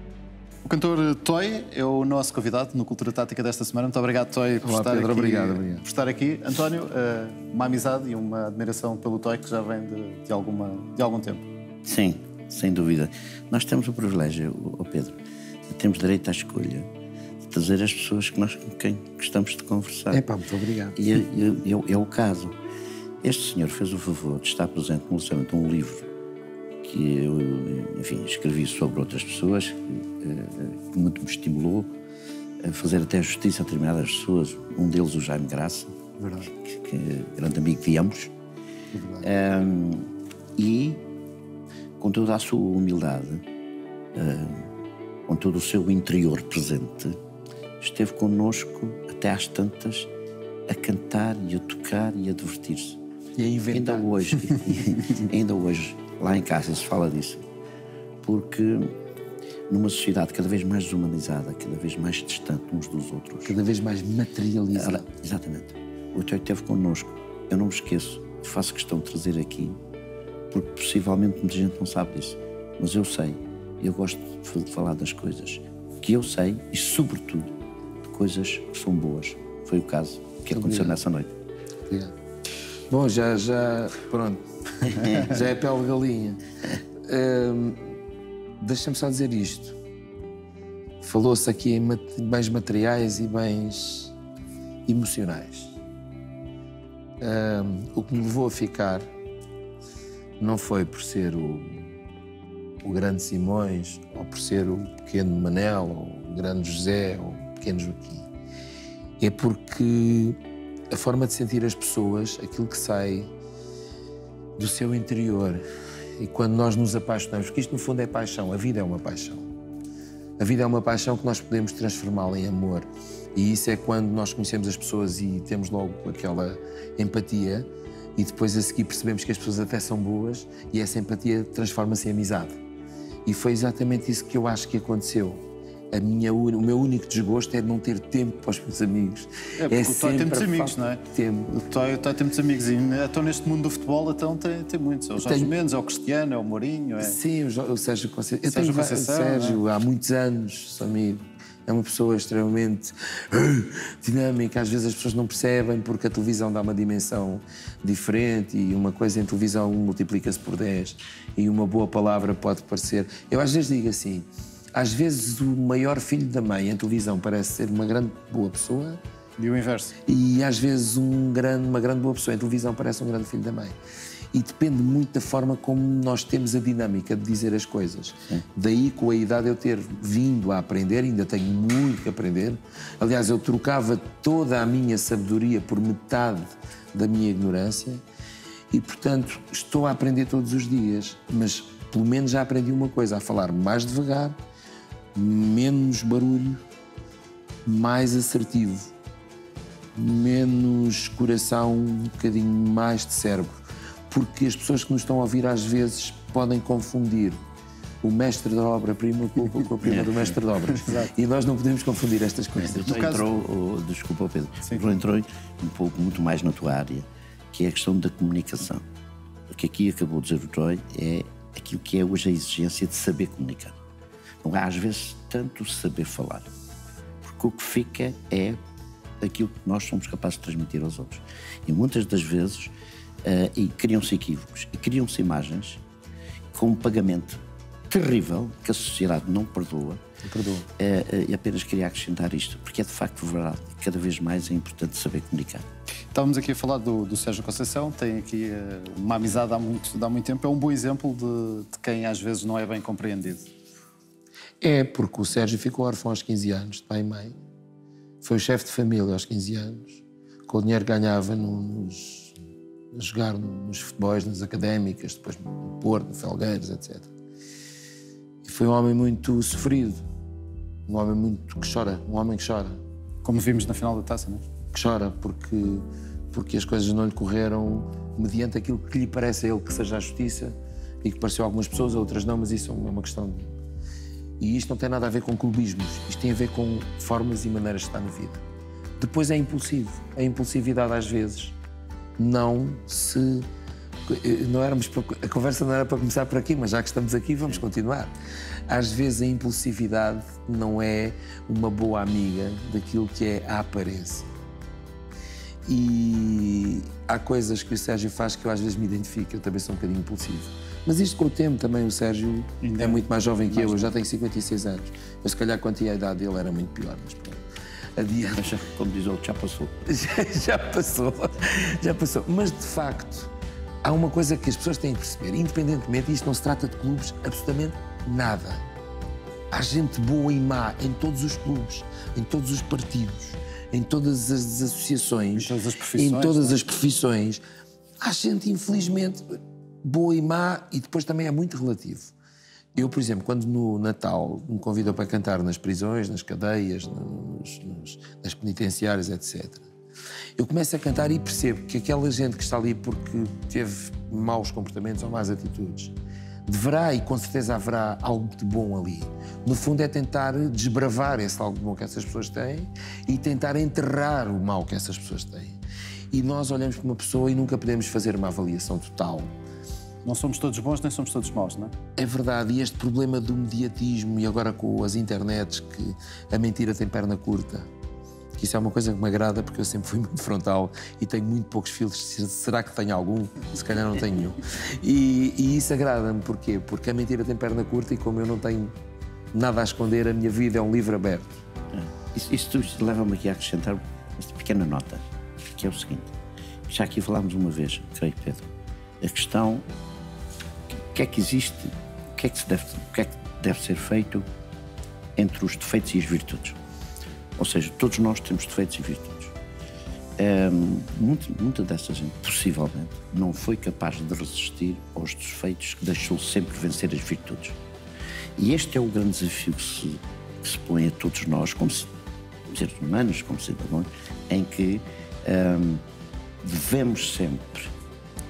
O cantor Toy é o nosso convidado no Cultura Tática desta semana. Muito obrigado, Toy, por, Olá, estar, Pedro, aqui, obrigado, obrigado. por estar aqui. António, eh, uma amizade e uma admiração pelo Toy que já vem de, de, alguma, de algum tempo. Sim, sem dúvida. Nós temos o privilégio, o Pedro, de termos direito à escolha de trazer as pessoas que nós com quem gostamos de conversar. É pá, muito obrigado. E é, é- é- é o caso. Este senhor fez o favor de estar presente no lançamento de um livro que eu, enfim, escrevi sobre outras pessoas, que, eh, que muito me estimulou a fazer até justiça a determinadas pessoas, um deles o Jaime Graça, que, que grande amigo de ambos. Ahm, e, com toda a sua humildade, ahm, com todo o seu interior presente, esteve connosco até às tantas a cantar e a tocar e a divertir-se. E a Ainda inventar. hoje, ainda hoje, lá em casa se fala disso. Porque numa sociedade cada vez mais desumanizada, cada vez mais distante uns dos outros, Cada vez mais materializado. ela- exatamente. O Teo esteve connosco. Eu não me esqueço, faço questão de trazer aqui, porque possivelmente muita gente não sabe disso. Mas eu sei, eu gosto de falar das coisas que eu sei e, sobretudo, de coisas que são boas. Foi o caso que aconteceu Obrigado. nessa noite. Obrigado. Bom, já, já, pronto. já é pele de galinha. Hum, Deixa-me só dizer isto. Falou-se aqui em bens materiais e bens emocionais. Hum, o que me levou a ficar não foi por ser o, o grande Simões, ou por ser o pequeno Manel, ou o grande José, ou o pequeno Joaquim. É porque a forma de sentir as pessoas, aquilo que sai do seu interior. E quando nós nos apaixonamos, porque isto no fundo é paixão, a vida é uma paixão. A vida é uma paixão que nós podemos transformá-la em amor. E isso é quando nós conhecemos as pessoas e temos logo aquela empatia e depois a seguir percebemos que as pessoas até são boas e essa empatia transforma-se em amizade. E foi exatamente isso que eu acho que aconteceu. A minha, o meu único desgosto é não ter tempo para os meus amigos. É porque o Toy tem muitos amigos, não é? tempo. O Toy, o Toy tem muitos amigos e então neste mundo do futebol então tem, tem muitos. É o Jorge Tenho- Mendes, é o Cristiano, é o Mourinho, é... Sim, o, o Sérgio Conceição. Eu Sérgio tenho Conceição, Sérgio, há muitos anos, sou amigo. É uma pessoa extremamente dinâmica. Às vezes as pessoas não percebem porque a televisão dá uma dimensão diferente e uma coisa em televisão multiplica-se por 10 e uma boa palavra pode parecer. Eu às vezes digo assim: às vezes o maior filho da mãe em televisão parece ser uma grande boa pessoa E o inverso. e às vezes um grande, uma grande boa pessoa em televisão parece um grande filho da mãe. E depende muito da forma como nós temos a dinâmica de dizer as coisas. Daí, com a idade, eu ter vindo a aprender, ainda tenho muito que aprender. Aliás, eu trocava toda a minha sabedoria por metade da minha ignorância e, portanto, estou a aprender todos os dias. Mas, pelo menos, já aprendi uma coisa: a falar mais devagar, menos barulho, mais assertivo menos coração, um bocadinho mais de cérebro. Porque as pessoas que nos estão a ouvir às vezes podem confundir o mestre da obra-prima com, a prima do mestre de obras. e nós não podemos confundir estas coisas. Então caso- entrou, oh, desculpa, Pedro, entrou, entrou um pouco muito mais na tua área, que é a questão da comunicação. O que aqui acabou de dizer o Troy é aquilo que é hoje a exigência de saber comunicar. Não há às vezes tanto saber falar, porque o que fica é aquilo que nós somos capazes de transmitir aos outros. E muitas das vezes eh, e criam-se equívocos e criam-se imagens com um pagamento terrível que a sociedade não perdoa. Perdoa. É, é, e apenas queria acrescentar isto, porque é de facto verdade. Cada vez mais é importante saber comunicar. Estávamos aqui a falar do, do Sérgio Conceição, tem aqui uma amizade há muito, há muito tempo. É um bom exemplo de, de quem às vezes não é bem compreendido. É, porque o Sérgio ficou órfão aos 15 anos, de pai e mãe. Foi o chefe de família aos 15 anos. Com o dinheiro que ganhava no- nos, a jogar nos futebols, nas académicas, depois no Porto, no Felgueiras, etc. E foi um homem muito sofrido. Um homem muito que chora, um homem que chora. Como vimos na final da taça, não é? Que chora porque, porque as coisas não lhe correram mediante aquilo que lhe parece a ele que seja a justiça e que pareceu a algumas pessoas, a outras não, mas isso é uma questão. De... E isto não tem nada a ver com clubismos, isto tem a ver com formas e maneiras de estar na vida. Depois é impulsivo, a impulsividade às vezes não se não éramos a conversa não era para começar por aqui, mas já que estamos aqui, vamos continuar. Às vezes a impulsividade não é uma boa amiga daquilo que é a aparência. E há coisas que o Sérgio faz que eu às vezes me identifico, eu também sou um bocadinho impulsivo. Mas isto com o tempo também, o Sérgio Ainda é muito mais jovem que eu, eu já tenho 56 anos. Eu se calhar quando tinha a idade dele era muito pior, mas pronto. Adiante. Como diz o outro, já passou. já, já passou, já passou. Mas de facto, há uma coisa que as pessoas têm que perceber, independentemente, isto não se trata de clubes, absolutamente nada. Há gente boa e má em todos os clubes, em todos os partidos, em todas as associações, em todas as profissões. Em todas as profissões. Há gente, infelizmente, boa e má, e depois também é muito relativo. Eu, por exemplo, quando no Natal me convidam para cantar nas prisões, nas cadeias, nos, nos, nas penitenciárias, etc., eu começo a cantar e percebo que aquela gente que está ali porque teve maus comportamentos ou más atitudes, deverá e com certeza haverá algo de bom ali. No fundo, é tentar desbravar esse algo de bom que essas pessoas têm e tentar enterrar o mal que essas pessoas têm. E nós olhamos para uma pessoa e nunca podemos fazer uma avaliação total. Não somos todos bons nem somos todos maus, não é? É verdade, e este problema do mediatismo e agora com as internets que a mentira tem perna curta que isso é uma coisa que me agrada porque eu sempre fui muito frontal e tenho muito poucos filtros. Será que tenho algum? Se calhar não tenho nenhum. E, e isso agrada-me, porquê? Porque a mentira tem perna curta e como eu não tenho nada a esconder, a minha vida é um livro aberto. É. Isso, isso leva-me aqui a acrescentar esta pequena nota, que é o seguinte. Já aqui falámos uma vez, creio, Pedro, a questão que é que existe, o que é que, deve, o que é que deve ser feito entre os defeitos e as virtudes. Ou seja, todos nós temos defeitos e virtudes. Um, muita, dessa gente, possivelmente, não foi capaz de resistir aos defeitos que deixou sempre vencer as virtudes. E este é o grande desafio que se, que se põe a todos nós, como seres humanos, como cidadãos, em que um, devemos sempre